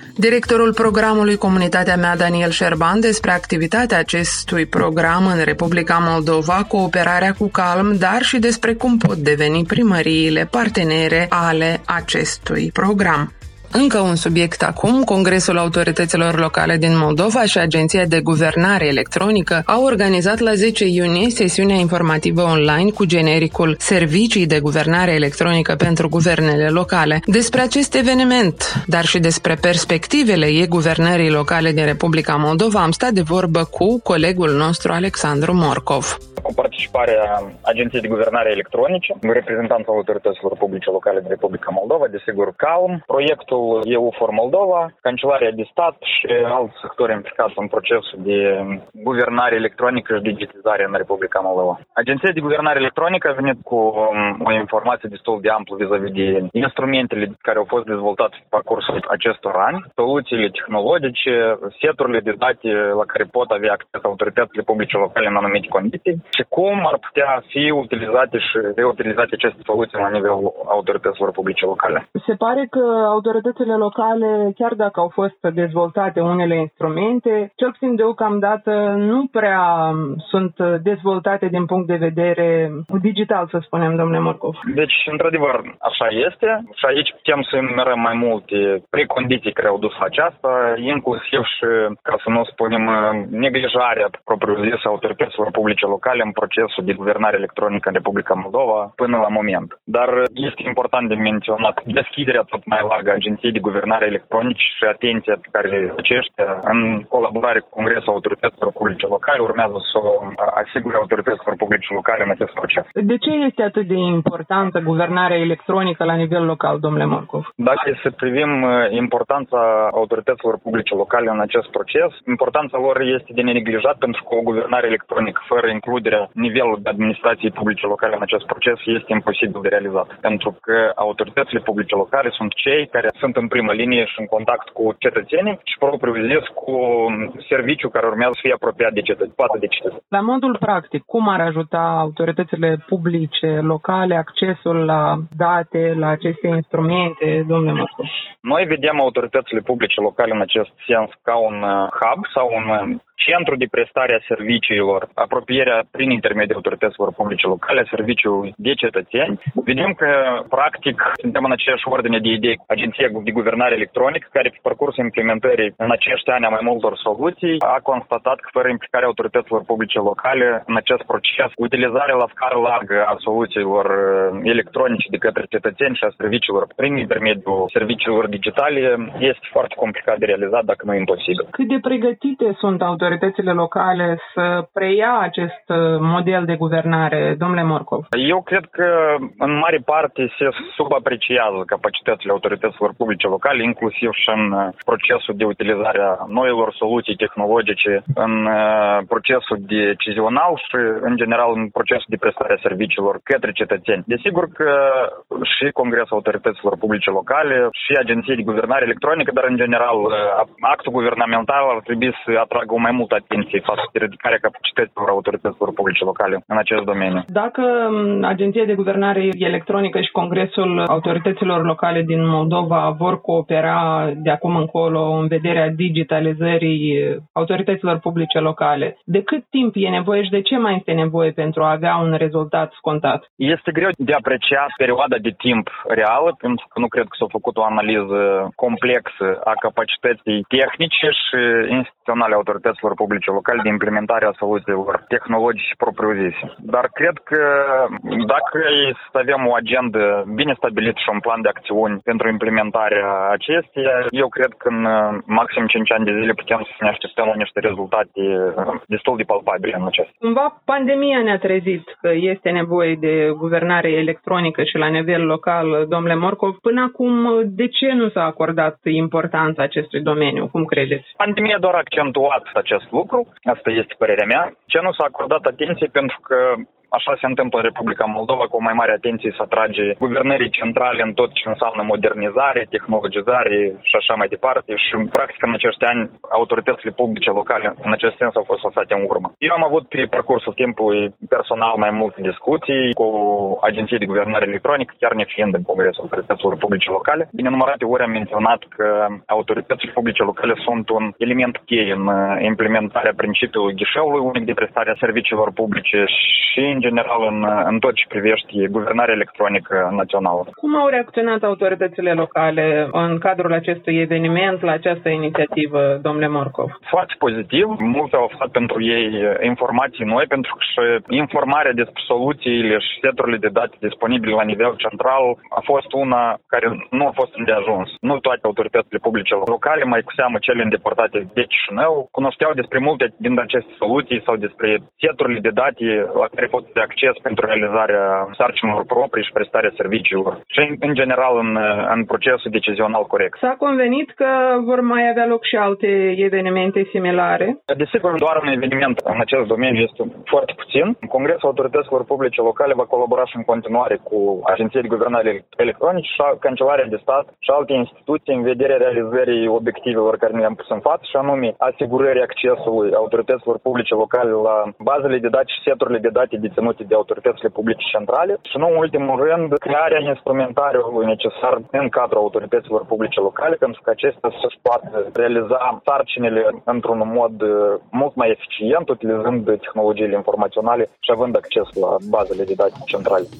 Directorul programului Comunitatea mea, Daniel Șerban, despre activitatea acestui program în Republica Moldova, cooperarea cu Calm, dar și despre cum pot deveni primăriile partenere ale acestui program. Încă un subiect acum, Congresul Autorităților Locale din Moldova și Agenția de Guvernare Electronică au organizat la 10 iunie sesiunea informativă online cu genericul Servicii de Guvernare Electronică pentru Guvernele Locale. Despre acest eveniment, dar și despre perspectivele ei guvernării locale din Republica Moldova, am stat de vorbă cu colegul nostru Alexandru Morcov cu participarea Agenției de Guvernare Electronice, reprezentanța autorităților publice locale din Republica Moldova, desigur CALM. Proiectul nivelul EU for Moldova, Cancelaria de Stat și alți sectori implicați în procesul de guvernare electronică și digitizare în Republica Moldova. Agenția de Guvernare Electronică a venit cu um, o informație destul de amplă vis-a-vis de instrumentele care au fost dezvoltate pe parcursul acestor ani, soluțiile tehnologice, seturile de date la care pot avea acces autoritățile publice locale în anumite condiții și cum ar putea fi utilizate și reutilizate aceste soluții la nivelul autorităților publice locale. Se pare că autoritățile locale, chiar dacă au fost dezvoltate unele instrumente, cel puțin deocamdată nu prea sunt dezvoltate din punct de vedere digital, să spunem, domnule Morcov. Deci, într-adevăr, așa este și aici putem să enumerăm mai multe precondiții care au dus la aceasta, inclusiv și, ca să nu spunem, neglijarea propriu-zis autorităților publice locale în procesul de guvernare electronică în Republica Moldova până la moment. Dar este important de menționat deschiderea tot mai largă a Agenției de Guvernare Electronică și atenția pe care aceștia, în colaborare cu Congresul Autorităților Publice Locale, urmează să o asigure autorităților publice locale în acest proces. De ce este atât de importantă guvernarea electronică la nivel local, domnule Morcov? Dacă să privim uh, importanța autorităților publice locale în acest proces, importanța lor este de neneglijat pentru că o guvernare electronică fără includerea nivelului de administrație publice locale în acest proces este imposibil de realizat. Pentru că autoritățile publice locale sunt cei care sunt în primă linie și în contact cu cetățenii și propriu zis cu serviciu care urmează să fie apropiat de cetățeni, de cetățeni. La modul practic, cum ar ajuta autoritățile publice locale accesul la date, la aceste instrumente, domnule Moscu? Noi vedem autoritățile publice locale în acest sens ca un uh, hub sau un uh, centru de prestare a serviciilor, apropierea prin intermediul autorităților publice locale a serviciului de cetățeni, vedem că, practic, suntem în aceeași ordine de idei Agenția de Guvernare Electronică, care pe parcursul implementării în acești ani a mai multor soluții, a constatat că fără implicarea autorităților publice locale în acest proces, utilizarea la scară largă a soluțiilor uh, electronice de către cetățeni și a serviciilor prin intermediul serviciilor digitale este foarte complicat de realizat, dacă nu imposibil. Cât de pregătite sunt autoritățile autoritățile locale să preia acest uh, model de guvernare, domnule Morcov? Eu cred că în mare parte se subapreciază capacitățile autorităților publice locale, inclusiv și în uh, procesul de utilizare a noilor soluții tehnologice, în uh, procesul decizional și, în general, în procesul de prestare a serviciilor către cetățeni. Desigur că și Congresul Autorităților Publice Locale și Agenții de Guvernare Electronică, dar, în general, actul guvernamental ar trebui să atragă o mai multă atenție față de ridicarea capacităților autorităților publice locale în acest domeniu. Dacă Agenția de Guvernare Electronică și Congresul Autorităților Locale din Moldova vor coopera de acum încolo în vederea digitalizării autorităților publice locale, de cât timp e nevoie și de ce mai este nevoie pentru a avea un rezultat scontat? Este greu de apreciat perioada de timp reală, pentru că nu cred că s-a făcut o analiză complexă a capacității tehnice și instituționale autorităților autorităților publice locale de implementare a soluțiilor tehnologice propriu-zise. Dar cred că dacă să avem o agendă bine stabilită și un plan de acțiuni pentru implementarea acesteia, eu cred că în uh, maxim 5 ani de zile putem să ne așteptăm la niște rezultate uh, destul de palpabile în acest. Cumva pandemia ne-a trezit că este nevoie de guvernare electronică și la nivel local, domnule Morcov. Până acum, de ce nu s-a acordat importanța acestui domeniu? Cum credeți? Pandemia doar a accentuat acest lucru, asta este părerea mea, ce nu s-a acordat atenție pentru că Așa se întâmplă în Republica Moldova, cu o mai mare atenție să atrage guvernării centrale în tot ce înseamnă modernizare, tehnologizare și așa mai departe. Și, practic, în acești ani, autoritățile publice locale, în acest sens, au fost lăsate în urmă. Eu am avut pe parcursul timpului personal mai multe discuții cu agenții de guvernare electronică, chiar ne fiind în Congresul Autorităților Publice Locale. Din nenumărate ori am menționat că autoritățile publice locale sunt un element cheie în implementarea principiului ghișeului unic de prestare a serviciilor publice și, în general în, în tot ce privește guvernarea electronică națională. Cum au reacționat autoritățile locale în cadrul acestui eveniment la această inițiativă, domnule Morcov? Foarte pozitiv. Mulți au aflat pentru ei informații noi, pentru că și informarea despre soluțiile și seturile de date disponibile la nivel central a fost una care nu a fost îndeajuns. Nu toate autoritățile publice locale, mai cu seamă cele îndepărtate de Chișinău, cunoșteau despre multe din aceste soluții sau despre seturile de date la care pot de acces pentru realizarea sarcinilor proprii și prestarea serviciilor și, în general, în, în procesul decizional corect. S-a convenit că vor mai avea loc și alte evenimente similare? Desigur, doar un eveniment în acest domeniu este foarte puțin. Congresul Autorităților Publice Locale va colabora și în continuare cu agenții de guvernare electronice și Cancelarea de Stat și alte instituții în vederea realizării obiectivelor care ne-am pus în față și anume asigurării accesului autorităților publice locale la bazele de date și seturile de date deținute de autoritățile publice centrale și nu în ultimul rând crearea instrumentariului necesar în cadrul autorităților publice locale pentru că acestea să-și poată realiza sarcinile într-un mod uh, mult mai eficient utilizând tehnologiile informaționale și având acces la bazele de date centrale.